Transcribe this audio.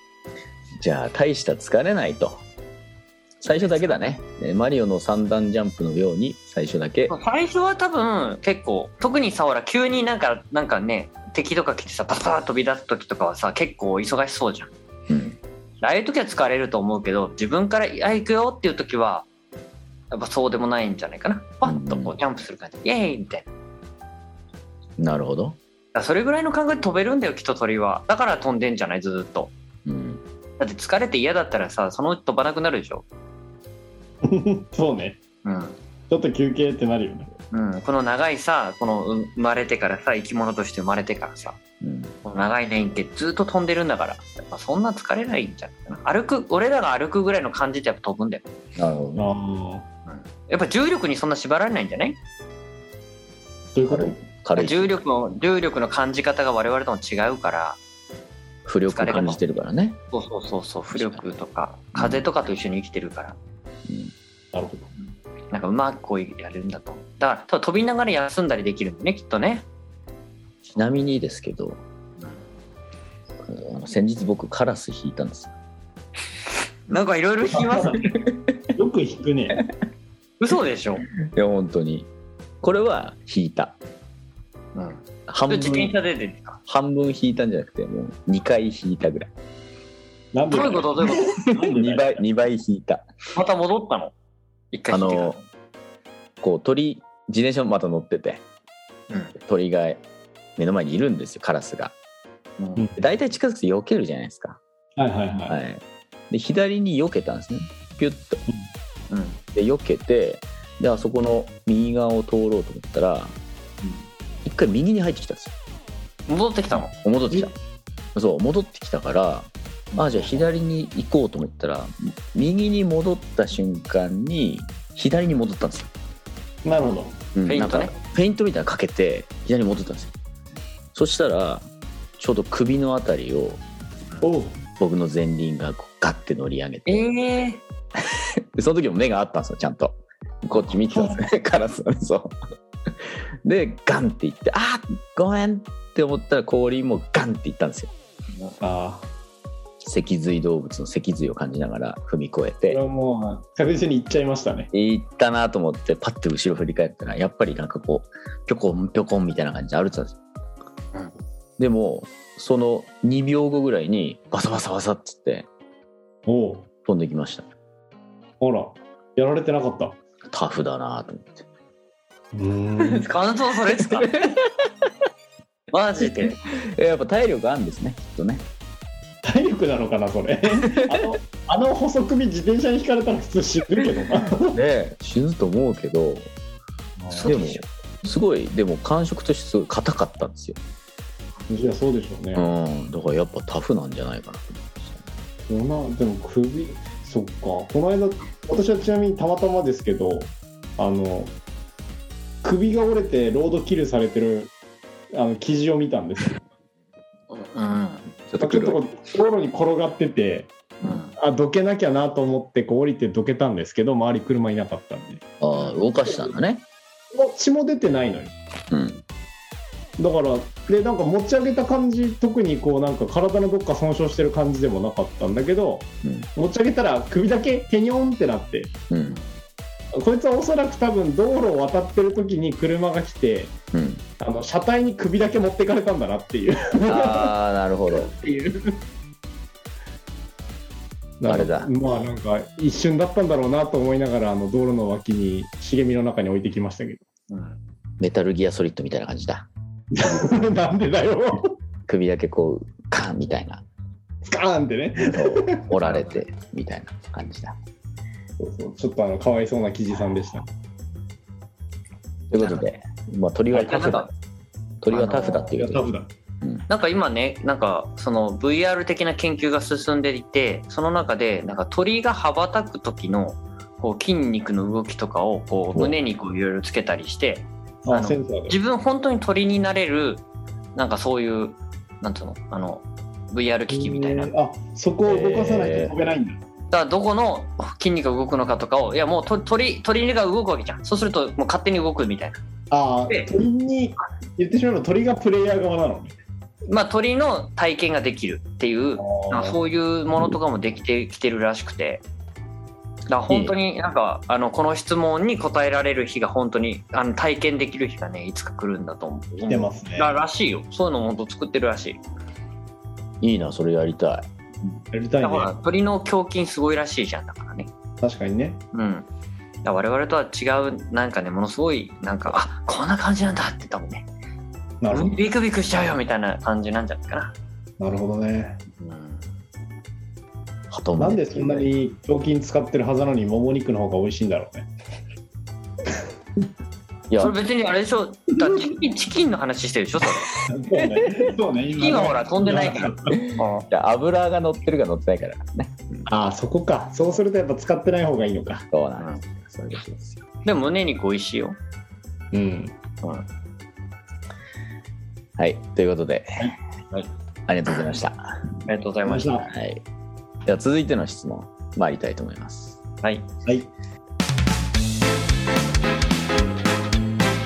じゃあ大した疲れないと最初だけだねえマリオの三段ジャンプのように最初だけ最初は多分結構特にさほら急になんかなんかね敵とか来てさバサー飛び出す時とかはさ結構忙しそうじゃんうんああいう時は疲れると思うけど自分から「あ行くよ」っていう時はやっぱそうでもないんじゃないかなパッとこううジャンプする感じ「イエーイ!」みたいななるほど、だからそれぐらいの感覚で飛べるんだよきっと鳥はだから飛んでんじゃないずーっとうん、だって疲れて嫌だったらさそのうち飛ばなくなるでしょ そうね。うん、ちょっと休憩ってなるよね。うん、この長いさこのう生まれてからさ生き物として生まれてからさうん、この長い年月ずっと飛んでるんだからやっぱそんな疲れないんじゃないかな歩く俺らが歩くぐらいの感じでやっぱ飛ぶんだよなるほどああ。やっぱ重力にそんな縛られないんじゃないどういうこと軽い軽い重し力の重力の感じ方が我々とも違うから浮力を感じてるからね、そうそうそうそう浮力とか風とかと一緒に生きてるからうん、なるほなんかうまくこうやれるんだと思うだから多分飛びながら休んだりできるんだねきっとね、ちなみにですけどあの先日僕カラス引いたんですなんかいろいろ聞きますね よく引くね。嘘でしょ、いや本当にこれは引いたうん、半分自転車でですか半分引いたんじゃなくてもう2回引いたぐらいなんでどうだいうよことどういうこなんでだ2よ倍二倍引いたとまた戻ったの一回あ引いてからのこう鳥自転車また乗ってて鳥が目の前にいるんですよカラスがうんうんで大体近づくと避けるじゃないですか、はいはいは。はいい、で左に避けたんですねピュッとうんうんで避けてであそこの右側を通ろうと思ったら一回右に入ってきたんですよ戻ってきたの戻ってきたそう戻ってきたからあじゃあ左に行こうと思ったら右に戻った瞬間に左に戻ったんですよ、なるほど。うんフェイントねなんかフェイントみたいなのかけて左に戻ったんですよそしたらちょうど首のあたりをおう。僕の前輪がこうガッて乗り上げてええでその時も目があったんですよちゃんとこっち見てたんですねカラスのそうでガンっていってあごめんって思ったら氷もガンっていったんですよああ。脊髄動物の脊髄を感じながら踏み越えこれてはもう確実に行っちゃいましたね。行ったなと思ってパッて後ろ振り返ったらやっぱりなんかこうぴょこんぴょこんみたいな感じで歩いてたんですよ、うんでもその2秒後ぐらいにバサバサバサっつっておう。飛んできましたほら。やられてなかった。うタフだなと思ってーん。感想それ ですかマジでえ やっぱ体力あるんですねきっとね 体力なのかな、そ れ。あの、あの細首自転車に引かれたら普通死ぬけどな。で死ぬと思うけどそうででもしょすごいでも感触としてすごい硬かったんですよ、いや、そうでしょうね。うん、だからやっぱタフなんじゃないかなと思いましたそんなでも首そっかこの間私はちなみにたまたまですけどあの首が折れてロードキルされてるあの記事を見たんです ようんちょっちょとっと黒いこう道路に転がっててうんあどけなきゃなと思ってこう降りてどけたんですけど周り車いなかったんであー動かしたんだね血も血も出てないのようんだからでなんか持ち上げた感じ特にこうなんか体のどっか損傷してる感じでもなかったんだけどうん持ち上げたら首だけへにょんってなってうんこいつはおそらく多分道路を渡ってる時に車が来てうんあの車体に首だけ持ってかれたんだなっていう ああなるほどあれだまあなんか一瞬だったんだろうなと思いながらあの道路の脇に茂みの中に置いてきましたけうんメタルギアソリッドみたいな感じだど なんでだ よ首だけこうカンみたいなスカーンってねそう折られてみたいな感じだそうそうちょっとあのかわいそうな記事さんでしたということで、まあ、鳥はタフだ鳥はタフだっていいうやこ多と分だなんか今ねなんかその VR 的な研究が進んでいてその中でなんか鳥が羽ばたく時のこう筋肉の動きとかをこう胸にこういろいろつけたりしてああのセンサーで自分本当に鳥になれるなんかそういうなんつうのあの VR 機器みたいなえーあそこを動かさないえーと飛べないんだ、だからどこの筋肉が動くのかとかをいやもうと鳥鳥が動くわけじゃんそうするともう勝手に動くみたいなああで鳥に言ってしまえば鳥がプレイヤー側なのねまあ鳥の体験ができるっていうなんかあそういうものとかもできてきてるらしくてだから本当になんかあのこの質問に答えられる日が本当にあの体験できる日がねいつか来るんだと思う来てますねららしいよそういうのも本当作ってるらしいいいなそれやりたやりたいだねから鳥の胸筋すごいらしいじゃんだからね確かにねうん、だから我々とは違うなんかねものすごいなんかあこんな感じなんだって多分ねなるほビクビクしちゃうよみたいな感じなんじゃないかな、どなるほどねい鳩なん胸でってそいうんなに胸筋使ってるはずなのにもも肉の方が美味しいんだろうね いやそれ別にあれでしょだからチキンチキンの話してるでしょそれそう ねそうねチ今キンはねほら飛んでないからいや油が乗ってるか乗ってないからねああそこかそうするとやっぱ使ってない方がいいのかそうなんですよそういうことですよでも胸肉美味しいようんはいということで、はいありがとうございましたありがとうございましたははい。では続いての質問、参りたいと思います。はいい